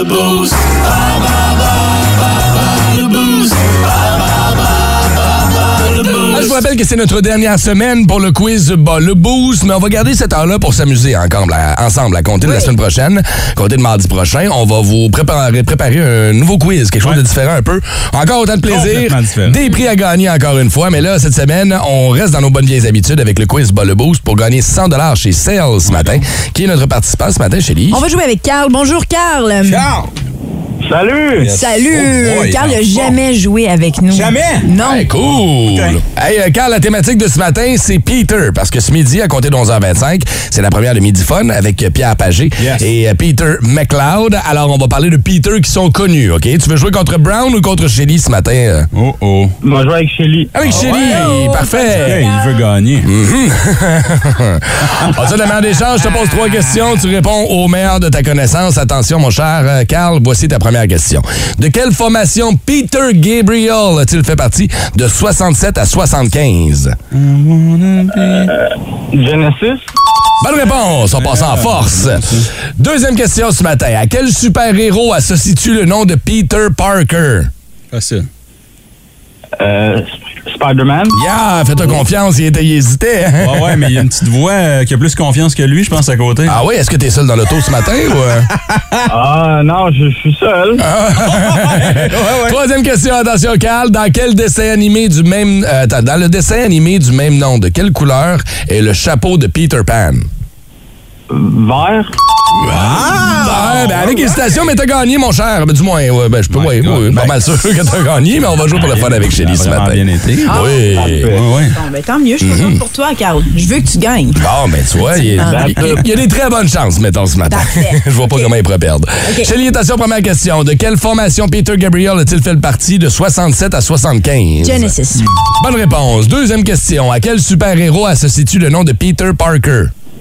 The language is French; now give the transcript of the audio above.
Ah, Je vous rappelle que c'est notre dernière semaine pour le quiz Bas le Boost, mais on va garder cet heure-là pour s'amuser encore, là, ensemble à compter de la semaine prochaine, compter de mardi prochain. On va vous préparer, préparer un nouveau quiz, quelque chose de différent un peu. Encore autant de plaisir, Complètement différent. des prix à gagner encore une fois, mais là, cette semaine, on reste dans nos bonnes vieilles habitudes avec le quiz Bas le Boost pour gagner 100 chez Sales ce matin, qui est notre participant ce matin chez lui. On va jouer avec Carl. Bonjour, Carl. Salut! Salut! Oh boy, Carl il est n'a en jamais joué avec nous. Jamais? Non. Hey, cool! Hey, euh, Carl, la thématique de ce matin, c'est Peter, parce que ce midi, à compter de 11h25, c'est la première de Midi Fun avec euh, Pierre Pagé Yes. et euh, Peter McLeod. Alors, on va parler de Peter qui sont connus, OK? Tu veux jouer contre Brown ou contre Shelly ce matin? euh? Oh oh. Moi, je vais avec Shelly. Avec Shelly! Hey, Parfait! Eh, il veut gagner. On te demande d'échange, je te pose trois questions, tu réponds au meilleur de ta connaissance. Attention, mon cher euh, Carl, voici ta première question. De quelle formation Peter Gabriel a-t-il fait partie de 67 à 75? Genesis? Bonne réponse, on passe Ah, en force. Deuxième question ce matin. À quel super-héros associe-tu le nom de Peter Parker? Facile. Euh, Sp- Spider-Man? Yeah, fais-toi confiance, il, était, il hésitait. hein? Oh. Ouais, ouais, mais il y a une petite voix euh, qui a plus confiance que lui, je pense, à côté. Ah oui, est-ce que t'es seul dans l'auto ce matin ou... euh? Ah, non, je, je suis seul. Troisième question, attention Carl. Dans quel dessin animé du même... euh, attends, dans le dessin animé du même nom, de quelle couleur est le chapeau de Peter Pan? Vert? Ah, ben avec hésitation, mais t'as gagné, mon cher. Ben, du moins, ouais, ben, je peux, ouais, God. ouais, pas Ben- mal sûr que t'as gagné, mais on va jouer pour le fun avec Chélie ce Ça a vraiment matin. bien été. Oui. Ouais, ouais. Bon, ben, tant mieux, je suis Mm-hmm. contente pour toi, Carl. Je veux que tu gagnes. Bon, ben tu vois, il y, a, il- il y a des très bonnes chances, mettons, ce matin. Parfait. Je vois pas comment il pourrait perdre. Salutations, première question. De quelle formation Peter Gabriel a-t-il fait le parti de 67 à 75? Genesis. Bonne réponse. Deuxième question. À quel super-héros associe-tu le nom de Peter Parker?